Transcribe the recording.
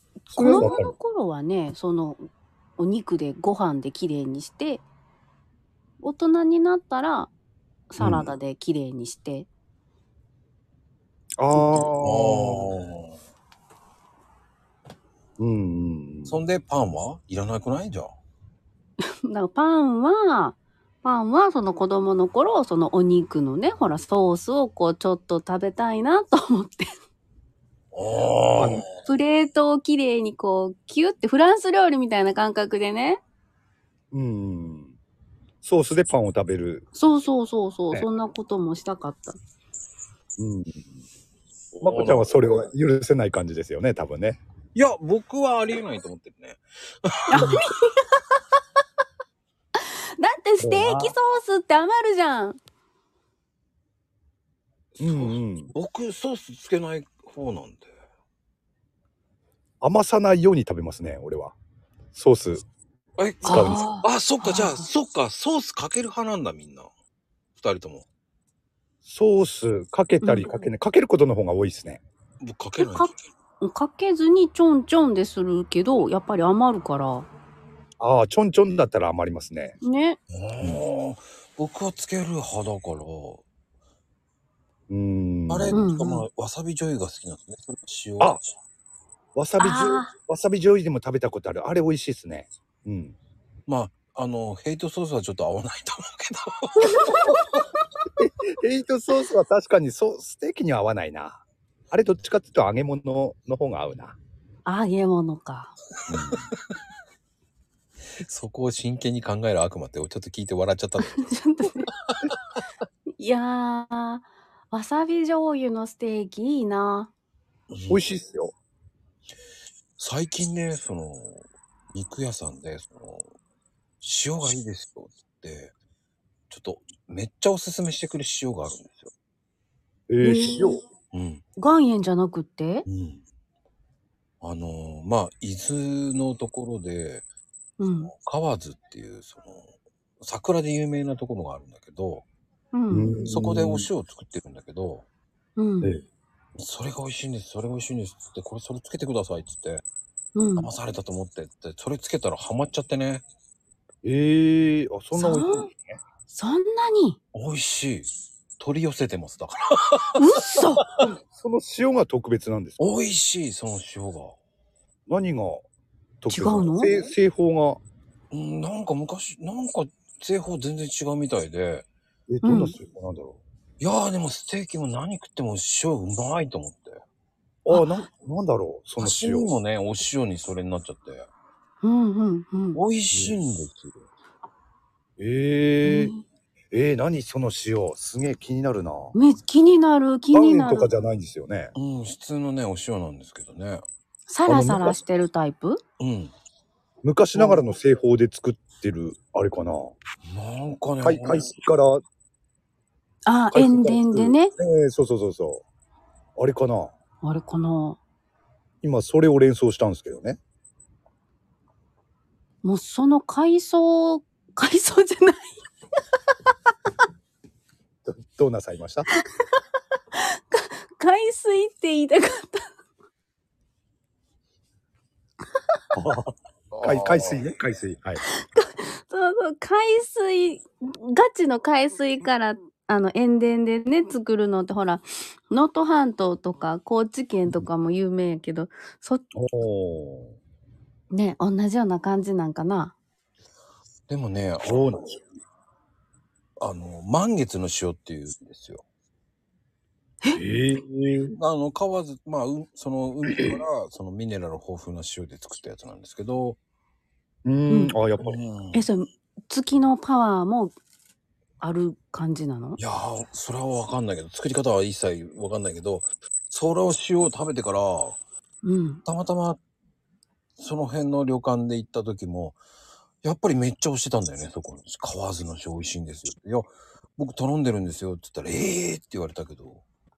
そ子れはわ供かるの。頃はね、その、お肉でご飯で綺麗にして、大人になったら、サラダで綺麗にして、 ああ。ああ。うんうん。そんでパンはいらなくないじゃん。だからパンは、パンはその子供の頃、そのお肉のね、ほら、ソースをこうちょっと食べたいなと思って、 ああ。プレートをきれいにこう、キュってフランス料理みたいな感覚でね。うんうん。ソースでパンを食べる。そうそうそうそう、ねそんなこともしたかった。うん。まこちゃんはそれを許せない感じですよね、多分ね。いや、僕はありえないと思ってるね。だってステーキソースって余るじゃん。うんうん。僕、ソースつけない方なんで。余さないように食べますね、俺は。ソース。え、使うんですあーあ、そっか、じゃああ、ーそっか、ソースかける派なんだ、みんな。二人とも。ソースかけたりうんかけない。かけることの方が多いですね。僕、かけないんえかですよ。かけずにちょんちょんでするけど、やっぱり余るから。ああ、ちょんちょんだったら余りますね。ね。あー僕はつける派だから。うーん。あれ、うんうんまあ、わさび醤油が好きなんですね。それ塩。あわさび醤あわさび醤油でも食べたことある。あれ美味しいですね。うん。まあ、あの、ヘイトソースはちょっと合わないと思 うけど。ヘイトソースは確かにそうステーキには合わないな。あれどっちかっていうと揚げ物の方が合うな。揚げ物か。 そこを真剣に考える悪魔って、ちょっと聞いて笑っちゃったんだけど。ちょっとね。いやー、わさび醤油のステーキいいな。美味しいっすよ。最近ね、その、肉屋さんで、その、塩がいいですよって、ちょっと、めっちゃおすすめしてくる塩があるんですよ。えー、ー塩。うん。岩塩じゃなくってうん。あの、まあ、伊豆のところで、うん。河津っていう、その、桜で有名なところがあるんだけど、うん。そこでお塩を作ってるんだけど、うん。えそれが美味しいんです、それが美味しいんですっつって、これそれつけてくださいっつって、うん。騙されたと思ってって、それつけたらハマっちゃってね、ええー、あ、そんな美味しいんですね。そんなに美味しい。取り寄せてます、だから。嘘 その塩が特別なんですか美味しい、その塩が。何が特別違うの製製法うん、なんか昔、なんか製法全然違うみたいで。が、え、どんな製法なんだろいやーでもステーキも何食っても塩うまいと思って。う、あ、なん、なんだろうその刺身塩。もね、お塩にそれになっちゃって。うんうんうん。美味しいんですよ。ええー、えー、何その塩。すげえ気になるな。め気になる気にな岩塩とかるじゃないんですよね。うん、普通のね、お塩なんですけどね。サラサラしてるタイプうん。昔ながらの製法で作ってる、あれかな。なんかね、海海水から、あ海塩水田からでねえーそうそうそうそう。あれかな。あれかな今、それを連想したんですけどね。もうその海藻海藻じゃないどどうなさいました海水って言いたかっ海海水ね、海水。はい。たそうそう海水ガチの海水からあの塩田でね作るのってほら能登半島とか高知県とかも有名やけどそおー。ね同じような感じなんかなでもね、そうなんですよ。あの、満月の塩っていうんですよ。ええあの、川津、まあ、うその海から、そのミネラル豊富な塩で作ったやつなんですけど。ううんん、あ、やっぱり。うんえそれ月のパワーもある感じなのいやー、それはわかんないけど、作り方は一切わかんないけど、それを塩を食べてから、うんたまたま、その辺の旅館で行った時も、やっぱりめっちゃ押してたんだよね、そこに。河津の塩美味しいんですよ。いや、僕頼んでるんですよって言ったら、ええー、って言われたけど、